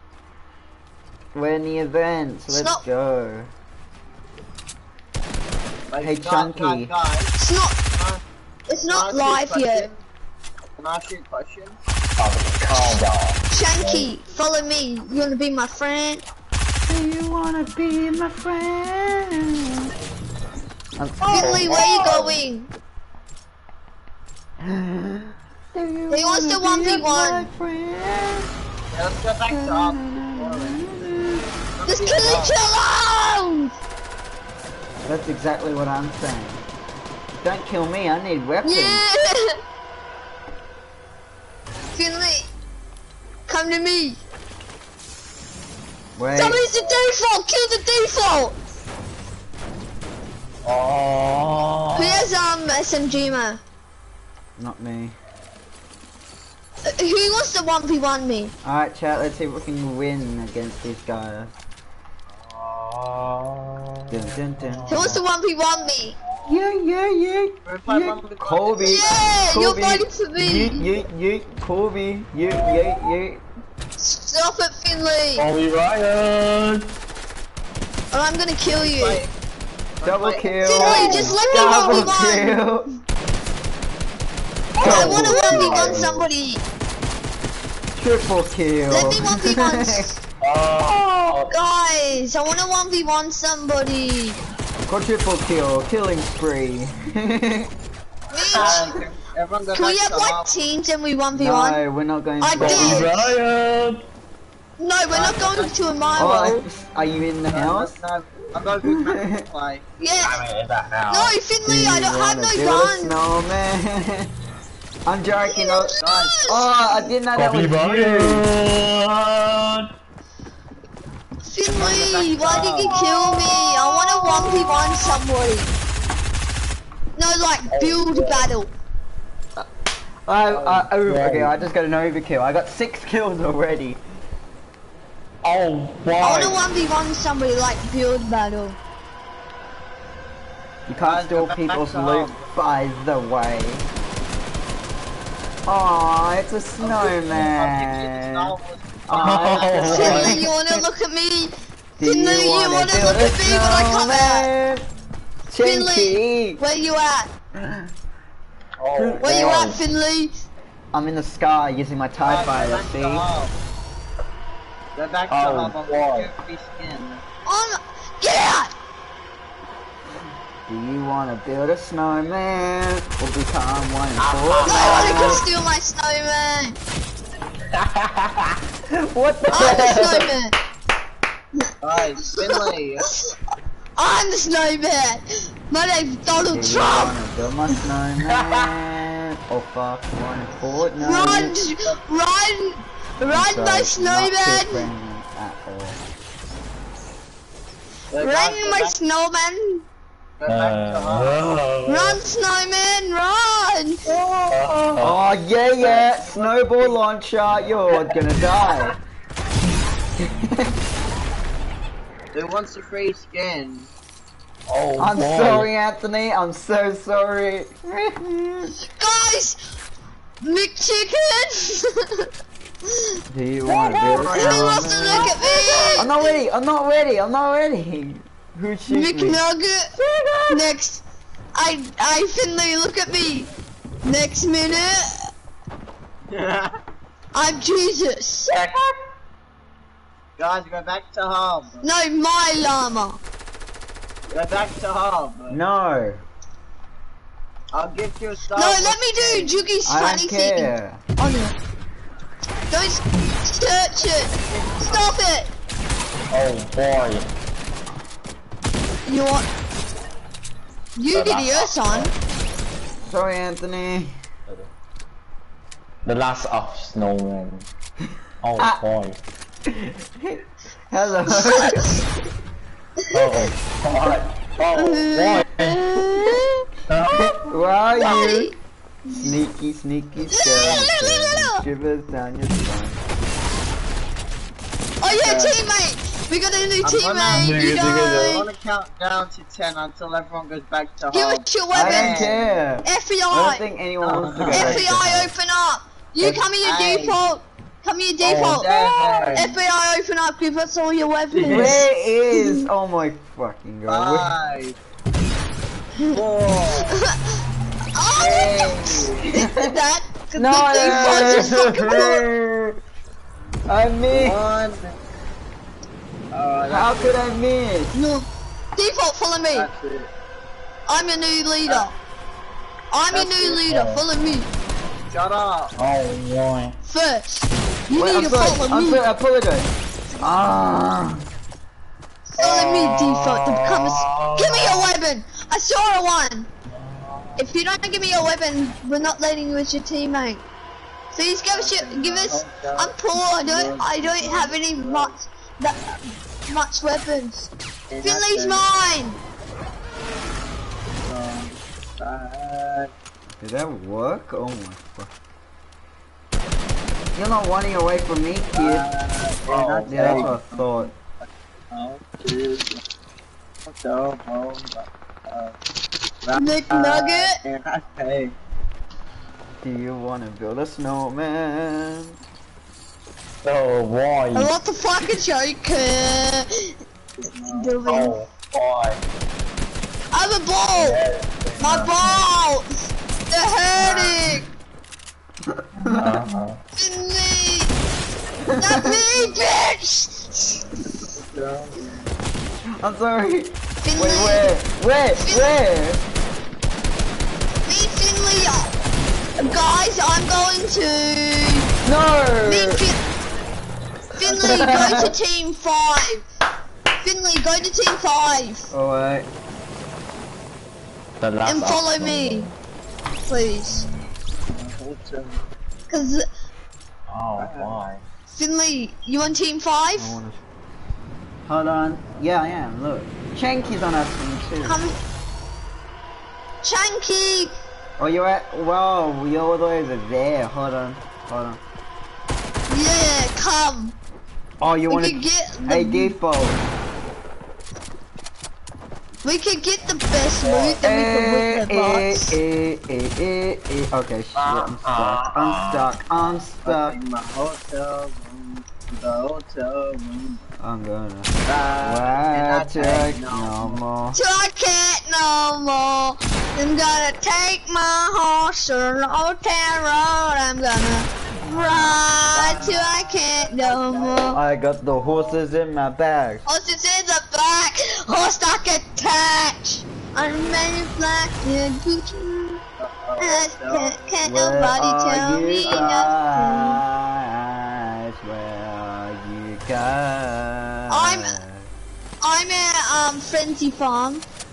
We're in the event, so let's not- go. like, Hey, Chunky. Guys, guys, It's not. can It's not ask you a live yet. Can I ask you a question? Oh, calm down. Shanky, follow me. You wanna be my friend? Do you wanna be my friend? I'm Finlay, where you oh, going? Oh. Do you He wants wanna 1v1. Yeah, let's go back to our Just kill each other! That's exactly what I'm saying. Don't kill me, I need weapons. Yeah! Finlay, come to me. Wait, Somebody's the default. Kill the default. Oh. Who has um SMG man? not me. Uh, Who wants to one v one me? Alright chat, let's see if we can win against these guys. Dun, dun, dun. Who wants to one v one me? Yeah, yeah, yeah. We're playing yeah. Kobe. Yeah, you're fighting for me. Yeet, yeet, yeet. Kobe. Yeet, yeet, yeet. Stop it, Finlay, Kobe Ryan. I'm gonna kill you. Double kill. Finlay, just let me Double 1v1. kill. I wanna Double one v kill. one somebody. Triple kill. Let me one v one. Oh. Guys, I wanna one v one somebody. Quadruple kill. Killing spree. Mitch, Uh, can everyone go can we have to like our- teams and we one v one? no, we're not going I to did. Kobe. Ryan. No, we're not going to a my Oh, are you in the No, house? no, I'm going to back play. Yeah. I mean, that now. No, Finlay, I don't have no do gun. a snowman? I'm joking. No, Oh, oh, I didn't know that Kobe was you. Ryan. Finlay, why did you kill me? I want to 1v1 somebody. No, like, build battle. I, I, oh, okay, I just got an overkill. I got six kills already. Oh, I want boy. to 1v1 somebody, like, build battle. You can't steal Back people's loot, by the way. Aw, it's a snowman. Aw, oh, it's a Oh, Finlay, you want to look at me? Do Finlay, you wanna want to look at me when I come out? Finlay, where you at? Oh, Where you at, Finlay? I'm in the sky using my TIE Guys, fighter, go back to see? home. Go back to Oh, home, I'm going to be skin. On, get out! Do you wanna build a snowman or become one in Nobody can Fortnite? steal my snowman. what the I'm the snowman. Guys, Finlay, I'm the snowman. My name's Donald Do Donald you Trump. wanna build my snowman? oh fuck, one in Fortnite. Run, run, run, Sorry, my snowman. kid-friendly at all. go guys, Run, my back- snowman. Uh, Run, snowman, run. Oh yeah, yeah, snowball launcher, you're gonna die. Who wants a free skin? Oh, I'm boy. sorry, Anthony. I'm so sorry. Guys, McChicken. Do you want to build a Who wants to snowman? look at I'm not ready. I'm not ready. I'm not ready. Who shoots me? McNugget. Next, I, I Finley, look at me. Next minute, I'm Jesus. Guys, go back to home. No, my llama. Go back to home. No, I'll give you a star. No, let me do Jugi's I funny don't thing. care. On it. Don't s- search it. Stop it. Oh, boy. You want? You did your son. Sorry, Anthony. The last of snowman. Oh, Ah. boy. Hello. Oh, boy. Oh, boy. Uh, Where are you? Daddy, Sneaky, sneaky skeleton. Shivers down your spine. Oh yeah, Yeah. teammate! We got a new I'm teammate! gonna- You I'm guys! gonna count down to 10 until everyone goes back to Give home. us your I don't weapons! care. I don't think anyone wants to go back to FBI, open up! You F- come in your I- default! Come in your default! Damn. FBI, open up! Give us all your weapons! Where is? Oh my fucking god. Five. Four. oh, Three. that! The No, default is fucking cool. no, I missed. One. Alright, How that's could I miss? No. Default, follow me! I'm your new leader! I'm your new it. leader, follow me! Shut up. Oh boy. First! You Wait, need I'm to sorry. follow I'm me! sorry. I apologize. Ah. Follow me, default, to become a s- Give me your weapon! I saw a one! If you don't give me your weapon, we're not letting you as your teammate. Please give us your, give us, I'm poor, I don't, I don't have any much, that, much weapons. And Finlay's mine! it. Did that work? Oh my fuck. You're not running away from me, kid. Uh, Oh, and that's Yeah, that's what I thought. Oh, two. So, oh, uh, Nick uh, Nugget. And. Do you want to build a snowman? Oh why? I want the fucking joker. Building. Oh boy. I'm a ball! My balls! They're hurting! Uh-huh. Finlay! Not me, bitch! I'm sorry. Finlay! Wait, where? Where? Where? Me, Finlay! uh, Guys, I'm going to... No! Me, fin Finlay, go to team 5! Finlay, go to team 5! Alright. The last And follow option. me! Please. Cause, Oh boy. Finlay, you on team 5? Wanna... Hold on. Yeah, I am. Look. Chanky's on our team too. Come... Chanky! Oh, you're at. Whoa, you're all the way over there. Hold on. Hold on. Yeah, come! Oh, you want to. get the Hey, default. We could get the best loot, then we Eh, could whip their eh, butts. eh, eh, eh, eh. Okay, shit, I'm stuck. I'm stuck. I'm stuck. In my hotel room, the hotel room. I'm gonna. Uh, Wow, I take take no more. Till I can't no more. I'm gonna take my horse on the old town road. I'm gonna ride till I can't no more. I got the horses in my bag. Horses in the back, horse stock attached. I'm made black and Gucci. I Can't, can't nobody are tell you me nothing. Where are you guys? I'm- I'm at um Frenzy Farm.